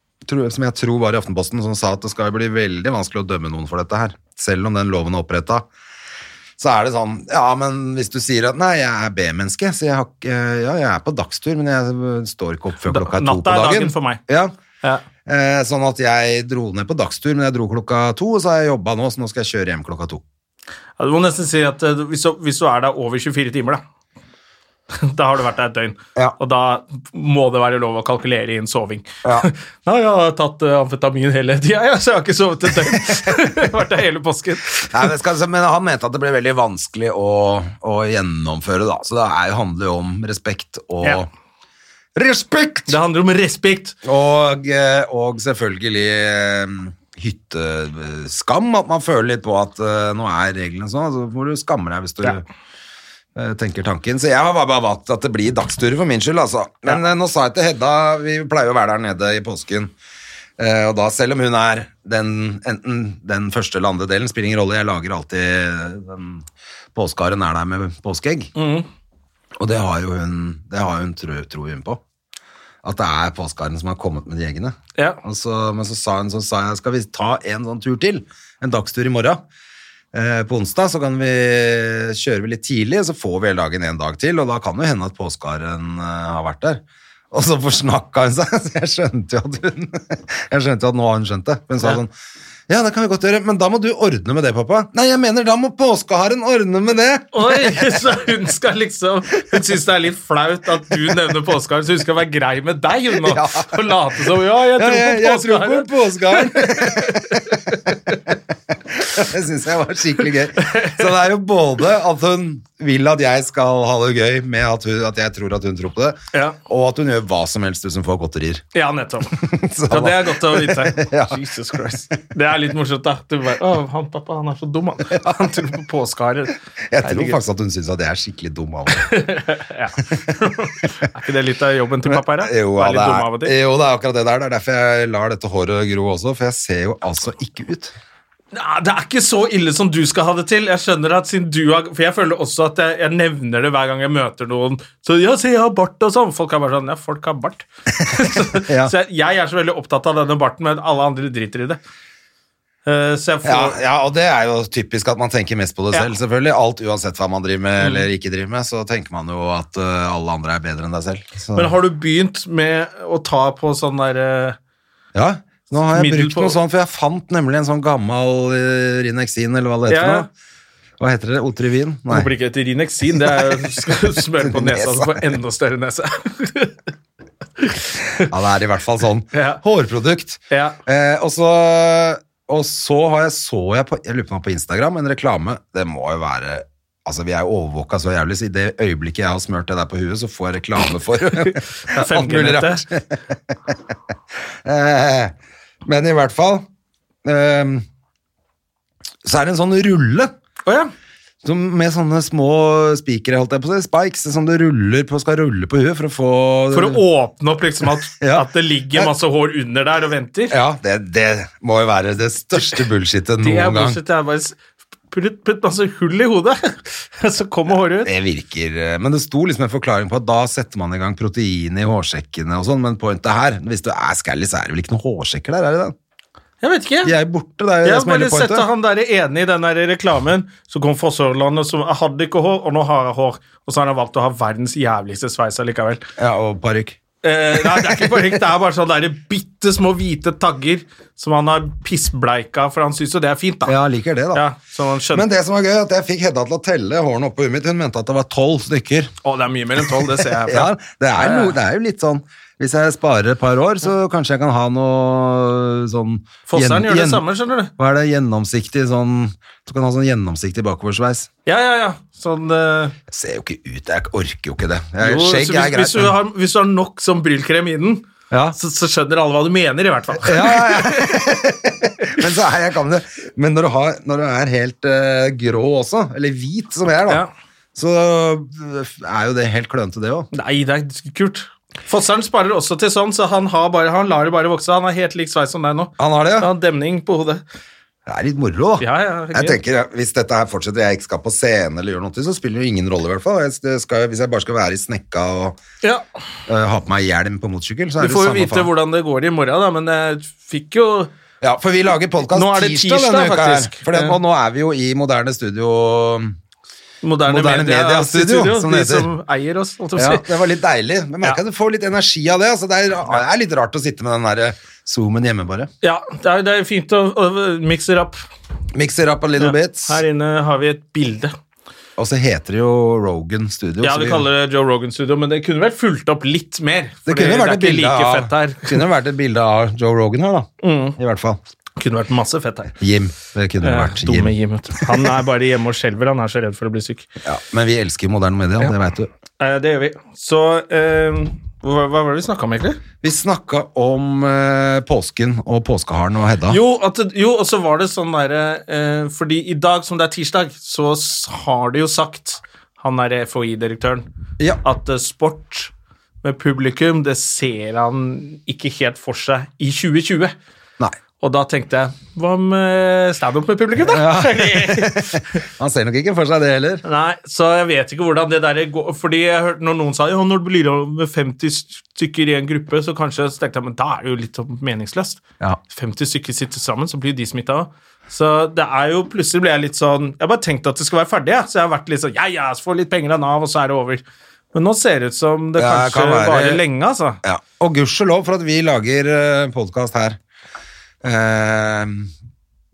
tro- som jeg tror var i Aftenposten, som sa at det skal bli veldig vanskelig å dømme noen for dette her. Selv om den loven er oppretta. Så er det sånn Ja, men hvis du sier at nei, jeg er B-menneske, så jeg har ikke Ja, jeg er på dagstur, men jeg står ikke opp før Da- klokka er to natta på er dagen. dagen for meg. Ja. ja. Eh, sånn at jeg dro ned på dagstur, men jeg dro klokka to, og så har jeg jobba nå, så nå skal jeg kjøre hjem klokka to. Ja, Du må nesten si at eh, hvis du, hvis du er der over 24 timer, da Da har du vært der et døgn, Ja. og da må det være lov å kalkulere inn soving. Ja. Nei, jeg har tatt eh, amfetamin hele tida, ja, så jeg har ikke sovet et døgn. Jeg har vært der hele påsken. Nei, men, skal, men han mente at det ble veldig vanskelig å, å gjennomføre, da. Så det er, handler jo om respekt og Ja. Respekt! Det handler om respekt. Og, eh, og selvfølgelig eh, hytteskam. At man føler litt på at eh, nå er reglene sånn, så må du skamme deg hvis du Ja. eh, tenker tanken. Så jeg har bare bare valgt at det blir dagsturer for min skyld, altså. Men eh, nå sa jeg til Hedda, vi pleier å være der nede i påsken. Eh, og da, selv om hun er den, enten den første eller andre delen, spiller ingen rolle, jeg lager alltid eh, den påskeharen er der med påskeegg. Og det har jo hun, det har hun tro, tror hun på. At det er påskeharen som har kommet med de eggene. Ja. Og så, men så sa hun så sa jeg, skal vi ta en sånn tur til, en dagstur i morgen. Eh, på onsdag så kan vi kjøre litt tidlig, så får vi hele dagen en dag til, og da kan det jo hende at påskeharen eh, har vært der. Og så forsnakka hun seg, så jeg skjønte jo at hun Jeg skjønte jo at nå har hun skjønt det. Hun sa Ja. sånn Ja, det kan vi godt gjøre, men da må du ordne med det, pappa. Nei, jeg mener, da må påskeharen ordne med det! Oi, så hun skal liksom Hun syns det er litt flaut at du nevner påskeharen, så hun skal være grei med deg hun nå. Ja. Og late som Ja, jeg Ja, tror på jeg, jeg tror på påskeharen. påskeharen. det syns jeg var skikkelig gøy. Så det er jo både at hun vil at jeg skal ha det gøy med at, hun, at jeg tror at hun tror på det, Ja. og at hun gjør hva som helst hvis hun får godterier. Ja, nettopp. Ja, Så da- det er godt å vite. Ja. Jesus Christ. Det er litt morsomt, da. Du bare, å, han pappa han er så dum, han. Han tror på påskeharer. Jeg tror Herregud. faktisk at hun syns at jeg er skikkelig dum av henne. Er ikke det litt av jobben til pappa her, da? Jo, Være ja, litt dum av og det til. er, jo, det er akkurat det der. Det er derfor jeg lar dette håret gro også, for jeg ser jo altså ikke ut. Nei, Ah, det er ikke så ille som du skal ha det til. Jeg skjønner at siden du har For jeg føler også at jeg, jeg nevner det hver gang jeg møter noen. Så ja, se, jeg har bart og sånn. Folk er bare sånn Ja, folk har bart. så Ja. så jeg, jeg er så veldig opptatt av denne barten, men alle andre driter i det. Eh, så jeg får Ja, ja, og det er jo typisk at man tenker mest på det Ja. Mm. selv, selvfølgelig. Alt uansett hva man driver med eller ikke driver med, så tenker man jo at øh, alle andre er bedre enn deg selv. Så. Men har du begynt med å ta på sånn derre Ja, nå har jeg Middel brukt på- noe sånt, for jeg fant nemlig en sånn gammel øh, Rinexin, eller hva det heter Ja, ja. nå. Hva heter det? Otrivin? Nei. Nei. Håper ikke heter Rinexin. Det er jo skal du smøre på nesa, så får du enda større nese. Ja, det er i hvert fall sånn. Ja. Hårprodukt. ja. Eh, og så... Og så har jeg, så jeg på, jeg lurer på meg på Instagram, en reklame, det må jo være, altså vi er jo overvåket så jævlig, så i det øyeblikket jeg har smørt det der på huet, så får jeg reklame for alt mulig rart. 5G-nettet. Eh, men i hvert fall eh, Så er det en sånn rulle Å ja. som med sånne små spikere, holdt jeg på å si, spikes, som du ruller på, skal rulle på huet for å få For å åpne opp liksom at, Ja. at det ligger masse hår under der og venter. Ja, det, det må jo være det største bullshitet Det er noen gang. bullshit. Det er bare s- putt, putt masse hull i hodet, så kommer håret ut. Det virker eh, Men det sto liksom en forklaring på at da setter man i gang protein i hårsekkene og sånn, men pointet her Hvis du er skallig, så er det vel ikke noen hårsekker der, er det det? Jeg vet ikke. De er jo borte, det er jo Jeg det har som er bare hele sett pointet. at han der er enig i den der reklamen som kom fra Sørlandet, som hadde ikke hår, og nå har jeg hår. Og så har han valgt å ha verdens jævligste sveis allikevel. Ja, og parykk. Eh, nei, det er ikke parykk, det er bare sånne der bitte små hvite tagger som han har pissbleika, for han syns jo det er fint, da. Ja, liker det, da. Ja, så han skjønner. Men det som var gøy, er at jeg fikk Hedda til å telle hårene oppå huet mitt. Hun mente at det var tolv stykker. Å, det er mye mer enn tolv, det ser jeg Ja, herfra. det er, noe- det er jo litt sånn Hvis jeg sparer et par år, så kanskje jeg kan ha noe sånn Fosseren gjen- gjør det gjen- samme, skjønner du. Hva er det? Gjennomsiktig sånn Du kan ha sånn gjennomsiktig bakoversveis. Ja, ja, ja. Sånn eh, Jeg ser jo ikke ut, jeg orker jo ikke det. Jeg, jo, så hvis, skjegg er greit. hvis, du men- har, hvis du har nok sånn brylkrem i den, ja. så, så skjønner alle hva du mener, i hvert fall. Ja, ja, ja. Men så er jeg kan det. Men når du, har, når du er helt eh, grå også, eller hvit som jeg er, da, Ja. så eh, er jo det helt klønete, det òg. Nei, det er kult. Fosseren sparer også til sånn, så han, har bare, han lar det bare vokse. Han er helt lik sveis som deg nå. Han har det, Han ja. har demning på hodet. Det er litt moro, da. Ja, ja, Jeg tenker, ja, Hvis dette her fortsetter, jeg ikke skal på scene eller gjøre noe til, så spiller det jo ingen rolle, i hvert fall. Jeg det skal, hvis jeg bare skal være i snekka og Ja. øh, ha på meg hjelm på motorsykkel, så Du er det får jo samme vite faen. hvordan det går i morgen, da, men jeg fikk jo Ja, for vi lager podkast Nå er tirsdag, det tirsdag, denne uka her. faktisk. For det, Ja. og nå er vi jo i moderne studio. moderne, Moderne Media Studio, som det de heter. som eier oss. holdt jeg Ja, på å si. det var litt deilig. Men merker Ja. at du får litt energi av det. Altså, det, er, det er litt rart å sitte med den der øh, zoomen hjemme, bare. Ja, det er, det er fint å, å mikse det opp. Mixer up a little bit. Her inne har vi et bilde. Og så heter det jo Rogan Studio. Ja, så vi kaller det Joe Rogan Studio, men det kunne vært fulgt opp litt mer. det fordi kunne jo vært er et ikke bilde like av- fett her. Mm. kunne jo vært et bilde av Joe Rogan her, da. I hvert fall. Det kunne vært masse fett her. Jim. Det kunne jo Eh, vært Jim. Dumme Jim. vet du. Han er bare hjemme og skjelver. Han er så redd for å bli syk. Ja, men vi elsker jo moderne media, det veit du. Eh, det gjør vi. Så eh, hva, hva var det vi snakka om, egentlig? Vi snakka om eh, påsken og påskeharen og Hedda. Jo, at, jo, og så var det sånn derre eh, Fordi i dag, som det er tirsdag, så s- har de jo sagt, han derre FHI-direktøren, Ja. at eh, sport med publikum, det ser han ikke helt for seg i 2020. Nei. Og da tenkte jeg Hva med standup med publikum, da? Han ser nok ikke for seg det heller. Nei, så jeg vet ikke hvordan det der går Fordi jeg hørte når noen sa ja, når det blir av med 50 stykker i en gruppe, så kanskje så tenkte jeg, men da er det jo litt sånn meningsløst. Ja. 50 stykker sitter sammen, så blir jo de smitta òg. Så det er jo plutselig ble jeg litt sånn Jeg har bare tenkt at det skal være ferdig, jeg. Så jeg har vært litt sånn ja, ja, så får jeg litt penger av Nav, og så er det over. Men nå ser det ut som det Ja, det kanskje kan være- varer lenge, altså. Ja. Og gudskjelov for at vi lager uh, podkast her. eh,